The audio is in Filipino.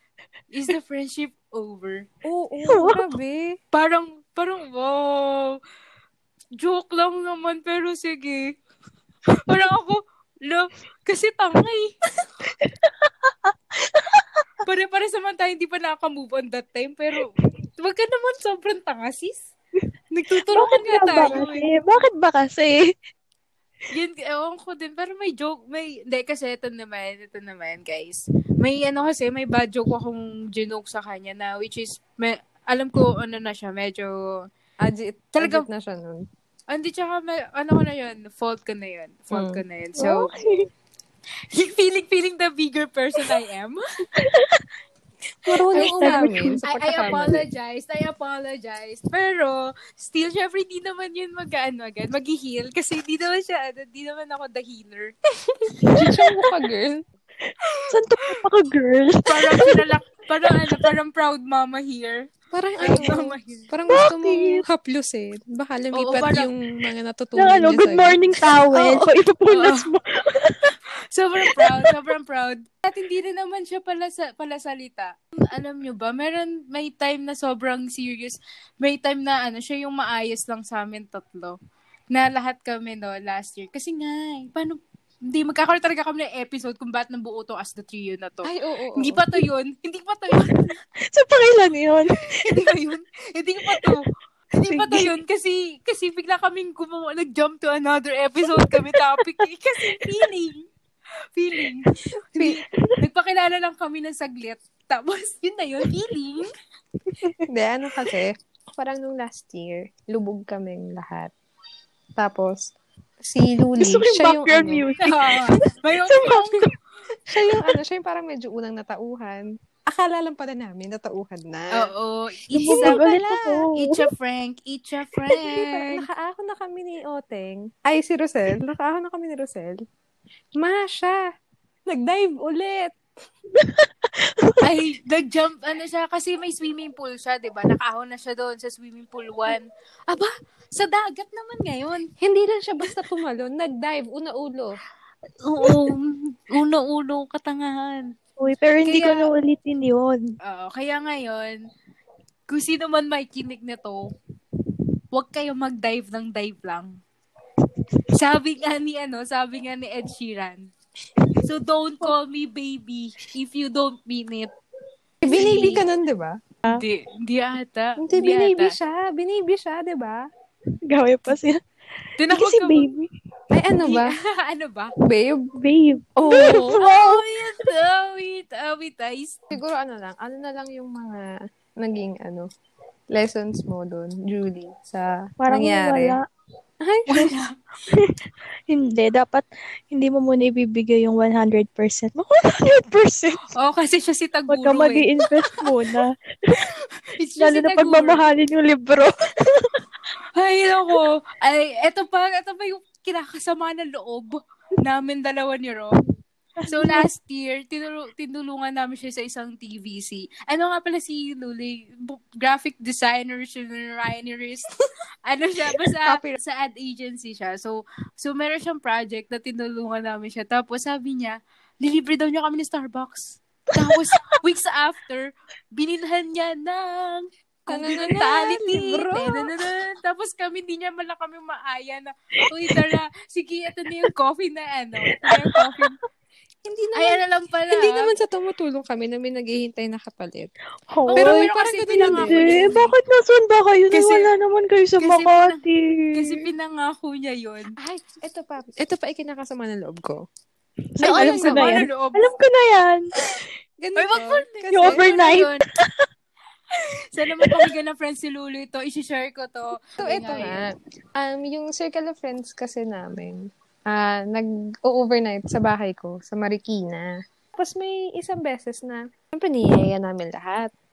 is the friendship over? Oo, grabe. Parang, parang, wow. Joke lang naman, pero sige. Parang ako, lo, kasi tangay. Pare-pare sa man tayo, hindi pa nakaka-move on that time, pero wag ka naman sobrang tanga, sis. Nagtuturuan Bakit nga nga ba tayo. kasi? eh. Bakit ba kasi? Yun, ewan ko din. Pero may joke, may, hindi kasi ito naman, ito naman guys. May ano kasi, may bad joke akong ginoke sa kanya na which is, may, alam ko ano na siya, medyo, Ajit, Talaga- ajit na siya nun. ah, hindi tsaka, may, ano ko na yun, fault ko na yun. Fault Mm. ko na yun. So, feeling, feeling the bigger person I am. Marunong Ay, umamin sa I, I pagkakamali. apologize. I apologize. Pero, still, syempre, hindi naman yun mag-ano agad, mag-heal. Kasi hindi naman siya, ano, hindi naman ako the healer. Chichong mo ka, girl. Saan to pa ako, girl? Parang, pinalak, parang, ano, parang proud mama here. Parang Ay, ano, mama here. parang gusto mo Bakit? haplusin. Baka lumipat Oo, parang- yung mga natutunan Ng ano, niya good sa'yo. morning towel. Oo. So, ipupunas mo. Sobrang proud, sobrang proud. At hindi rin naman siya pala, sa, pala salita. Alam nyo ba, meron, may time na sobrang serious. May time na ano, siya yung maayos lang sa amin tatlo. Na lahat kami no, last year. Kasi nga, eh, paano, hindi magkakaroon talaga kami ng episode kung ba't nabuo to as the trio na to. Ay, oo, oo. Hindi pa to yun. Hindi pa to yun. So, pakailan yun? Hindi pa yun. Hindi pa to. Hindi pa to Sige. yun kasi kasi bigla kaming gumawa, nag-jump to another episode kami topic eh. Kasi feeling. Feeling. Hindi- Nagpakilala lang kami ng saglit. Tapos, yun na yun, feeling. Hindi, ano kasi, parang nung last year, lubog kaming lahat. Tapos, si Luli, Gusto ko yung siya yung, background ano, music. Ah, Mayroon yung siya yung, ano, siya yung parang medyo unang natauhan. Akala lang pala namin, natauhan na. Oo. It's Isa a, ulit ako. it's a Frank. It's a Frank. Nakaako na kami ni Oteng. Ay, si Rosel. Nakaako na kami ni Rosel. Masha! Nag-dive ulit! Ay, nag-jump, ano siya, kasi may swimming pool siya, di ba? Nakahon na siya doon sa swimming pool 1. Aba, sa dagat naman ngayon. Hindi lang siya basta tumalon. Nag-dive, una-ulo. Oo, uno-uno katangahan. Uy, pero hindi ko Kaya- na ulitin yun. Oo, kaya ngayon, kung sino man may kinig na to, huwag kayo mag-dive ng dive lang. Sabi nga ni, ano, sabi nga ni Ed Sheeran, So don't call me baby if you don't mean it. Binibi ka nun, di ba? Hindi, hindi ata. Hindi, binibi siya. Binibi siya, di ba? Gawin pa siya. Tinawag Kasi ka ba- baby. diba? Ay, ano ba? ano ba? Babe? Babe. Oh, Oh, wait, oh, wait, oh, wait, guys. siguro ano lang, ano na lang yung mga naging ano, lessons mo doon, Julie, sa Parang nangyari. wala. Ay, Hindi, dapat hindi mo muna ibibigay yung 100%. Mo 100%! Oh, kasi siya si Huwag ka Taguro mag eh. invest muna. It's siya Lalo si na Taguro. pagmamahalin yung libro. Ay, nako. Ay, eto pa, eto pa yung kinakasama ng loob namin dalawa ni Rob. So, last year, tinulu- tinulungan namin siya sa isang TVC. Ano nga pala si Luli? Bu- graphic designer siya, Ryanerist. Ano siya? Basta sa ad agency siya. So, so meron siyang project na tinulungan namin siya. Tapos sabi niya, lilibre daw niya kami ni Starbucks. Tapos, weeks after, binilhan niya ng Tanananan, Tality. libro. Tapos kami, hindi niya mala kami maaya na, uy, tara, sige, ito na yung coffee na ano. Ito na yung coffee. hindi Ay, naman, ano lang pala. hindi naman sa tumutulong kami na may naghihintay na kapalit. Hoy, Pero Oy, meron parang kasi ganun pinangako din. hindi. Eh, niya. yun. Bakit nasun ba kayo? na Kasi- wala naman kayo sa kasi- Makati. Kasi pinangako niya yun. Ay, ito pa. Ito pa ikinakasama ng loob ko. Ay, Ay, alam ano ko na naman, yan. ano, ob- Alam ko na yan. Ganito. Ay, wag mo. Kasi, Yung over- overnight. Ano yun? Sana mapakinggan ng friends si Lulu ito. Isishare ko to. So, ito nga. Um, yung circle of friends kasi namin, ah nag-overnight sa bahay ko, sa Marikina. Tapos may isang beses na, siyempre niyaya namin lahat.